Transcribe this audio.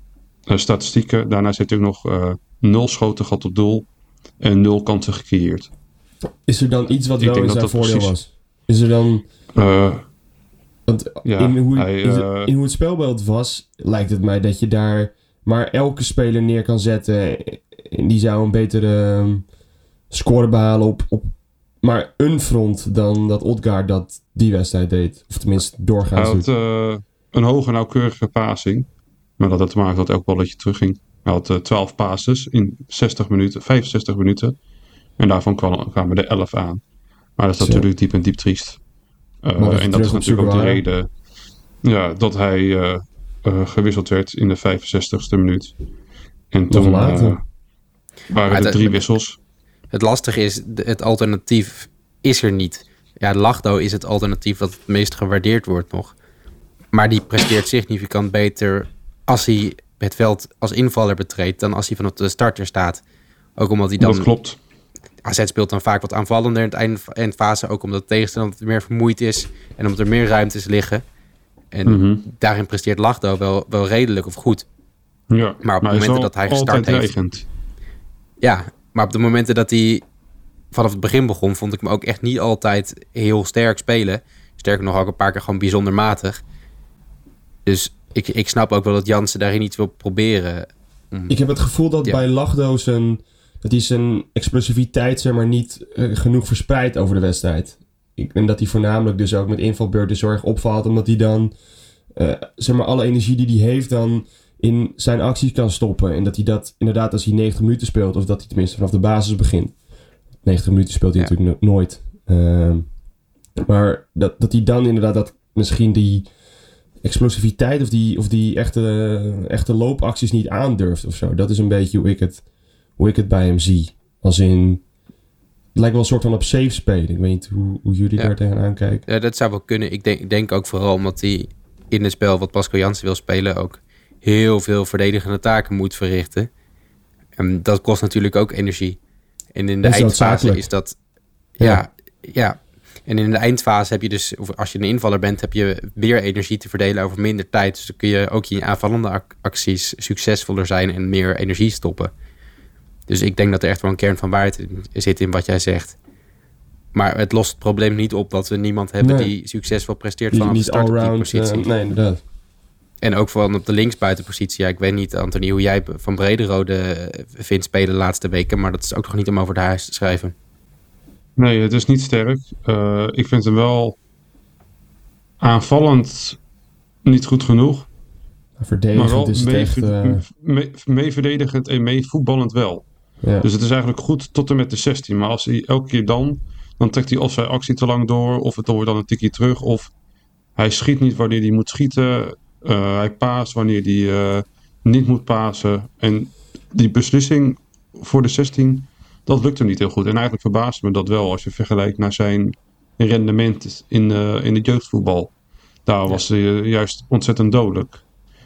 statistieken. Daarnaast heeft hij ook nog nul schoten gehad op doel. En nul kansen gecreëerd. Is er dan iets wat wel in zijn voordeel precies... was? Is er dan... Want ja, in, hoe, hij, in, uh, in, hoe het spelbeeld was, lijkt het mij dat je daar maar elke speler neer kan zetten. En die zou een betere um, score behalen op, op maar een front dan dat Odgaard dat die wedstrijd deed. Of tenminste doorgaans Hij had uh, een hoge nauwkeurige passing. Maar dat had te maken dat elk balletje terugging. Hij had uh, 12 passes in 60 minuten, 65 minuten. En daarvan kwamen er 11 aan. Maar dat is natuurlijk diep en diep triest. Uh, en dat is natuurlijk ook de reden ja, dat hij uh, uh, gewisseld werd in de 65ste minuut. En toen waren er drie wissels. Het lastige is, het alternatief is er niet. Ja, Lachdo is het alternatief dat het meest gewaardeerd wordt nog. Maar die presteert significant beter als hij het veld als invaller betreedt dan als hij vanaf de starter staat. Ook omdat hij dan dat klopt. AZ speelt dan vaak wat aanvallender in het eind, eindfase. Ook omdat de tegenstander meer vermoeid is. En omdat er meer ruimtes liggen. En mm-hmm. daarin presteert Lachdo wel, wel redelijk of goed. Ja, maar op de momenten dat hij gestart heeft... Regent. Ja, maar op de momenten dat hij vanaf het begin begon... vond ik hem ook echt niet altijd heel sterk spelen. Sterker nog ook een paar keer gewoon bijzonder matig. Dus ik, ik snap ook wel dat Jansen daarin iets wil proberen. Ik heb het gevoel dat ja. bij Lachdo zijn dat hij zijn explosiviteit zeg maar, niet uh, genoeg verspreidt over de wedstrijd. Ik, en dat hij voornamelijk dus ook met invalbeurten zorg opvalt, omdat hij dan uh, zeg maar, alle energie die hij heeft dan in zijn acties kan stoppen. En dat hij dat inderdaad als hij 90 minuten speelt, of dat hij tenminste vanaf de basis begint. 90 minuten speelt hij ja. natuurlijk no nooit. Uh, maar dat, dat hij dan inderdaad dat misschien die explosiviteit of die, of die echte, echte loopacties niet aandurft of zo. Dat is een beetje hoe ik het hoe ik het bij hem zie. Als in. Het lijkt wel een soort van op safe spelen. Ik weet niet hoe, hoe jullie ja. daar tegenaan kijken. Ja, dat zou wel kunnen. Ik denk, denk ook vooral omdat hij in het spel wat Pascal Jansen wil spelen ook heel veel verdedigende taken moet verrichten. En dat kost natuurlijk ook energie. En in de is eindfase is dat. Ja, ja, ja. En in de eindfase heb je dus, of als je een invaller bent, heb je meer energie te verdelen over minder tijd. Dus dan kun je ook je aanvallende acties succesvoller zijn en meer energie stoppen. Dus ik denk dat er echt wel een kern van waarheid zit in wat jij zegt. Maar het lost het probleem niet op dat we niemand hebben nee. die succesvol presteert vanaf de start op die positie. Uh, nee, inderdaad. En ook van op de linksbuitenpositie. Ja, ik weet niet, Anthony, hoe jij van Brederode vindt spelen de laatste weken. Maar dat is ook nog niet om over de huis te schrijven. Nee, het is niet sterk. Uh, ik vind hem wel aanvallend niet goed genoeg. Verdedigend maar wel is mee, echt, uh... mee, mee verdedigend en mee voetballend wel. Ja. Dus het is eigenlijk goed tot en met de 16. Maar als hij elke keer dan, dan trekt hij of zijn actie te lang door, of het wordt dan een tikje terug, of hij schiet niet wanneer hij moet schieten. Uh, hij paast wanneer hij uh, niet moet pasen. En die beslissing voor de 16, dat lukt hem niet heel goed. En eigenlijk verbaast me dat wel als je vergelijkt naar zijn rendement in, uh, in het jeugdvoetbal. Daar was hij juist ontzettend dodelijk.